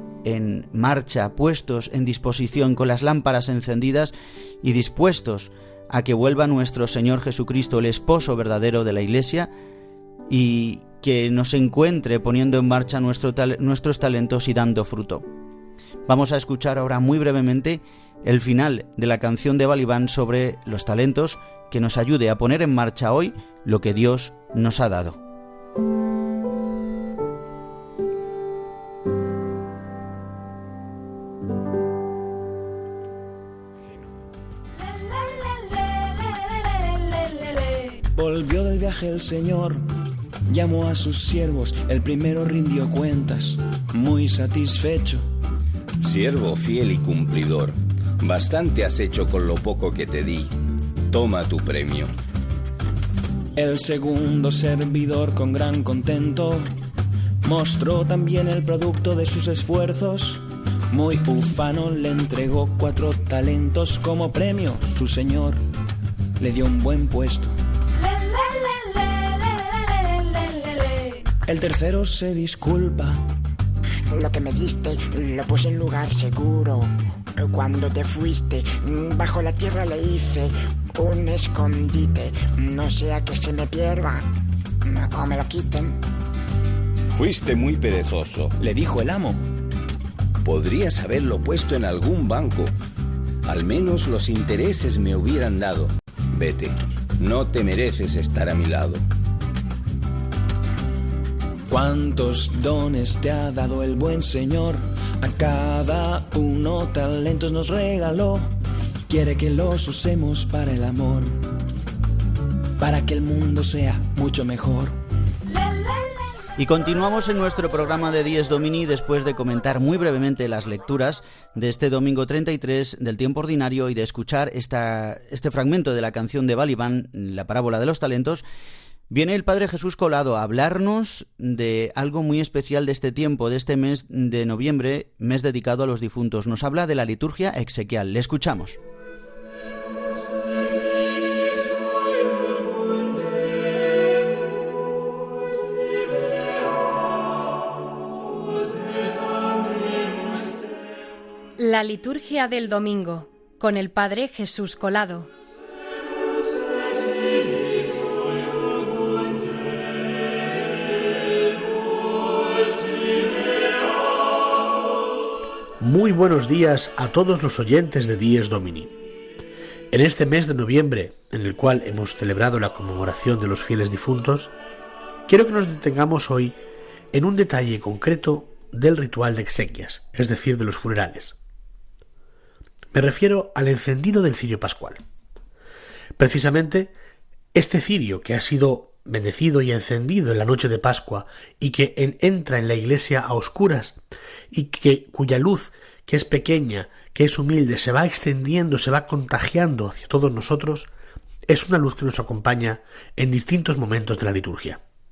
en marcha, puestos en disposición con las lámparas encendidas y dispuestos a que vuelva nuestro Señor Jesucristo, el esposo verdadero de la Iglesia, y que nos encuentre poniendo en marcha nuestros talentos y dando fruto. Vamos a escuchar ahora muy brevemente el final de la canción de Balibán sobre los talentos que nos ayude a poner en marcha hoy lo que Dios nos ha dado. Volvió del viaje el Señor, llamó a sus siervos, el primero rindió cuentas, muy satisfecho. Siervo fiel y cumplidor, bastante has hecho con lo poco que te di. Toma tu premio. El segundo servidor con gran contento mostró también el producto de sus esfuerzos. Muy ufano le entregó cuatro talentos como premio. Su señor le dio un buen puesto. El tercero se disculpa. Lo que me diste lo puse en lugar seguro. Cuando te fuiste, bajo la tierra le hice un escondite. No sea que se me pierda o me lo quiten. Fuiste muy perezoso, le dijo el amo. Podrías haberlo puesto en algún banco. Al menos los intereses me hubieran dado. Vete, no te mereces estar a mi lado. Cuántos dones te ha dado el buen Señor, a cada uno talentos nos regaló. Quiere que los usemos para el amor, para que el mundo sea mucho mejor. Y continuamos en nuestro programa de Dies Domini después de comentar muy brevemente las lecturas de este domingo 33 del tiempo ordinario y de escuchar esta, este fragmento de la canción de Balibán, la parábola de los talentos. Viene el Padre Jesús Colado a hablarnos de algo muy especial de este tiempo, de este mes de noviembre, mes dedicado a los difuntos. Nos habla de la liturgia exequial. Le escuchamos. La liturgia del domingo con el Padre Jesús Colado. Muy buenos días a todos los oyentes de Dies Domini. En este mes de noviembre, en el cual hemos celebrado la conmemoración de los fieles difuntos, quiero que nos detengamos hoy en un detalle concreto del ritual de exequias, es decir, de los funerales. Me refiero al encendido del cirio pascual. Precisamente, este cirio que ha sido bendecido y encendido en la noche de Pascua y que entra en la iglesia a oscuras y que cuya luz, que es pequeña, que es humilde, se va extendiendo, se va contagiando hacia todos nosotros, es una luz que nos acompaña en distintos momentos de la liturgia.